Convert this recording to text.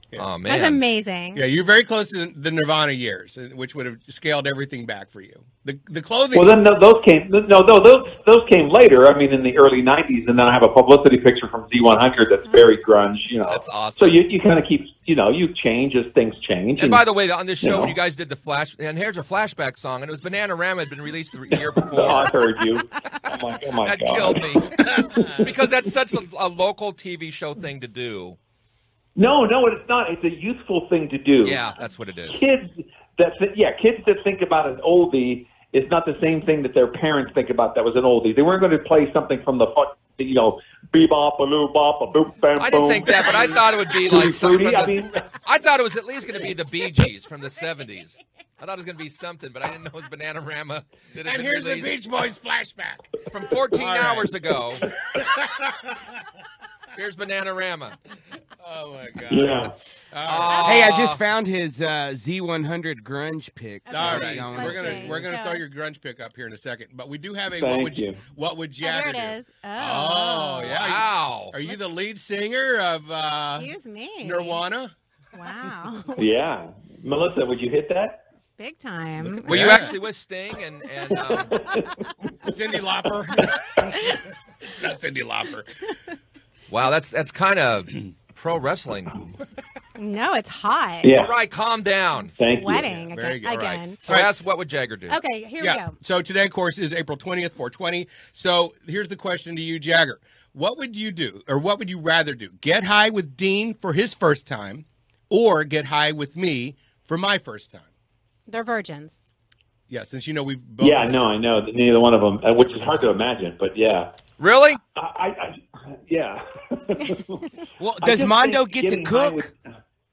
Oh That's amazing. Yeah, you're very close to the Nirvana years, uh, which would have scaled everything back for you. The the clothing. Well, then no, those came. No, no, those those came later. I mean, in the early '90s, and then I have a publicity picture from Z100 that's very grunge. You know, that's awesome. So you you kind of keep, you know, you change as things change. And by the way, on this show, you know. when you guys did the flash, and here's a flashback song, and it was Banana Ram had been released the year Oh, before. I heard you. Oh my, oh my that God. killed me because that's such a, a local TV show thing to do. No, no, it's not. It's a youthful thing to do. Yeah, that's what it is. Kids that th- yeah, kids that think about an oldie is not the same thing that their parents think about that was an oldie. They weren't going to play something from the fuck, you know, bebop, a loo bop, a boop, bam, I didn't boom. think that, but I thought it would be Tutti like something. Frutti, From I the, mean- I thought it was at least going to be the Bee Gees from the '70s. I thought it was going to be something, but I didn't know it was Banana Rama. That had and been here's the Beach released Boys flashback. from 14 All right. hours ago. Here's Banana Rama. Oh my god. Yeah. Uh, hey, I just found his uh, Z100 grunge pick. All Where are right, you going we're with gonna this? we're gonna throw your grunge pick up here in a second, but we do have a what Thank would you. what would Oh, there Jagger it do? is. Oh, Oh yeah! Wow. Are you the lead singer of uh, Excuse me. Nirvana? Wow. Yeah, Melissa, would you hit that? Big time. Were you actually with Sting and and um, Cindy Lauper? it's not Cindy Lauper. Wow, that's that's kind of pro wrestling. No, it's hot. All right, calm down. Thank you. Sweating Very again- good. All right. again. So ask what would Jagger do? Okay, here Yeah. we go. So today, of course, is April 20th, 420. So here's the question to you, Jagger. What would you do, or what would you rather do? Get high with Dean for his first time, or get high with me for my first time? They're virgins. Yeah, since you know we've both. Yeah, no, I know that neither one of them, uh, which is hard to imagine, but yeah, Really? I, I yeah. well, I does just Mondo think get to getting high cook? with-